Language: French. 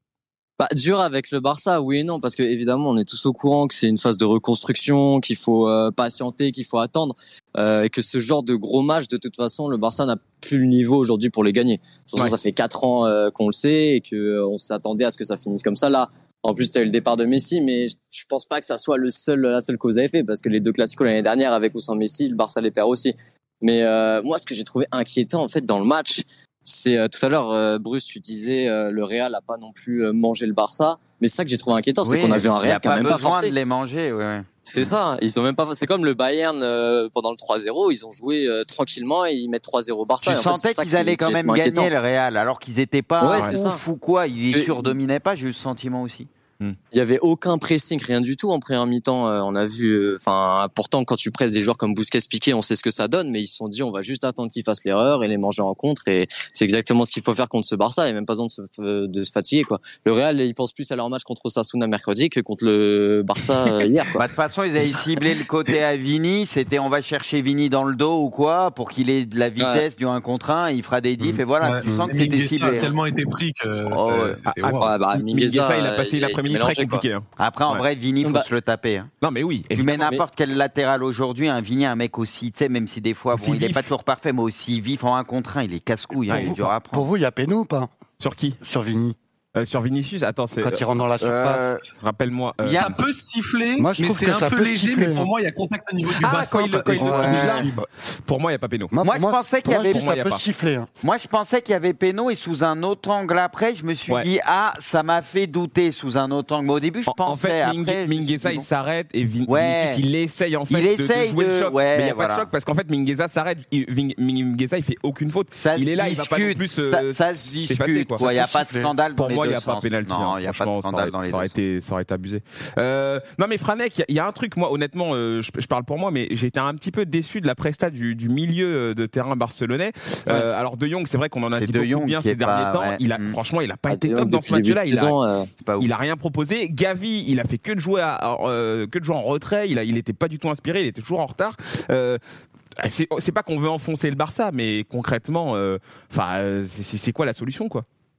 Bah, dur avec le Barça, oui et non, parce que évidemment, on est tous au courant que c'est une phase de reconstruction, qu'il faut euh, patienter, qu'il faut attendre, euh, et que ce genre de gros match, de toute façon, le Barça n'a plus le niveau aujourd'hui pour les gagner. De toute façon, Ouais. ça fait quatre ans euh, qu'on le sait et que euh, on s'attendait à ce que ça finisse comme ça là. En plus, t'as eu le départ de Messi, mais je pense pas que ça soit le seul, la seule cause à effet, parce que les deux classicos l'année dernière, avec ou sans Messi, le Barça les perd aussi. Mais euh, moi, ce que j'ai trouvé inquiétant en fait dans le match, c'est euh, tout à l'heure, euh, Bruce, tu disais euh, le Real a pas non plus euh, mangé le Barça, mais c'est ça que j'ai trouvé inquiétant, c'est Oui, qu'on a vu un il a Real qui a même pas besoin forcé. de les manger, ouais, ouais. C'est ça, hein. ils ont même pas. C'est comme le Bayern euh, pendant le 3-0, ils ont joué euh, tranquillement et ils mettent 3-0 au Barça. Tu et en fait, sentais c'est ça qu'ils qui- allaient qui quand est même moins gagner inquiétant. le Real, alors qu'ils étaient pas Ouais, c'est ça. ouf ou quoi, ils Tu- surdominaient pas, j'ai eu ce sentiment aussi. Il y avait aucun pressing, rien du tout en première mi-temps. euh, on a vu, enfin, pourtant quand tu presses des joueurs comme Busquets, Piqué, on sait ce que ça donne, mais ils se sont dit on va juste attendre qu'ils fassent l'erreur et les manger en contre. Et c'est exactement ce qu'il faut faire contre ce Barça. Il n'y a même pas besoin de se, euh, de se fatiguer quoi. Le Real, ils pensent plus à leur match contre Sasuna mercredi que contre le Barça euh, hier. Quoi. Bah, de toute façon, ils avaient ciblé le côté à Vini. C'était on va chercher Vini dans le dos ou quoi pour qu'il ait de la vitesse du 1 contre 1. Il fera des diffs Mhm. et voilà. Tu Ouais. sens que Mais c'était Mingueza a ciblé. tellement été pris que hein. Oh, c'est- ouais. c'était Ah, wow. Ouais, bah, Mingueza, il a passé euh, l'après-midi mélangé, très quoi. compliqué. hein. Après, en Ouais. vrai, Vini, faut Bah, se le taper. hein. Non, mais oui. Tu mets évidemment. n'importe quel latéral aujourd'hui, un Vini, un mec aussi, tu sais, même si des fois, Aussi bon, il n'est vif. pas toujours parfait, mais aussi vif en 1 contre 1, il est casse-couille, hein, Pour il est vous- dur à Pour prendre. vous, il y a péno ou pas Sur qui sur Vini Euh, Sur Vinicius Attends, c'est- quand il rentre dans la surface Euh, rappelle-moi. euh, il y a- Ça peut siffler, Moi, je mais trouve c'est que un ça peu peut léger. siffler, Mais pour hein. moi, il y a contact au niveau du Ah, bassin. quand il le- pas- quand il et le- c'est- Ouais. libre. Pour moi, il n'y a pas péno. Moi, Moi, pour je moi, pensais pour qu'il y moi, je avait. trouve Pour moi, il y ça a peut pas. se siffler. hein. Moi, je pensais qu'il y avait Péno et sous un autre angle après, je me suis Ouais. dit, ah, ça m'a fait douter sous un autre angle. Mais au début, je En- En pensais. fait, après, Mingue- je me suis Mingueza, dit, bon. il s'arrête et Vin- Ouais. Vinicius, il essaye en fait Il de- de, essaye jouer le de- choc. ouais, mais il n'y a voilà. pas de choc parce qu'en fait, Mingueza s'arrête. Il- Vin- Mingueza, il fait aucune faute. Ça il se est là, il va pas non discute, plus. euh, ça, ça se s'effacer, discute. quoi. Il n'y a Ça pas peut de siffler. scandale dans Pour les moi, il deux n'y a pas sens. pénalty. hein. Non, il n'y a pas Franchement, de ça scandale aurait, dans les ça aurait deux sens. été, ça aurait été abusé. Euh, non, mais Franek, il y, a- il y a un truc, moi, honnêtement, euh, je, je parle pour moi, mais j'étais un petit peu déçu de la presta du, du milieu euh, de terrain barcelonais. Euh, alors, De Jong, c'est vrai qu'on en a C'est dit De beaucoup Jong bien qui ces est pas- derniers temps. ouais. Il a, Mm. Franchement, il n'a pas Ah, été d'ailleurs, top dans depuis ce le début match-là. de Il a- saison, euh, C'est pas ouf. il a rien proposé. Gavi, il a fait que de jouer, à- euh, que de jouer en retrait. Il a, il était pas du tout inspiré. Il était toujours en retard. Euh, c'est c'est pas qu'on veut enfoncer le Barça, mais concrètement, euh, enfin, euh, c'est- c'est c'est quoi la solution, quoi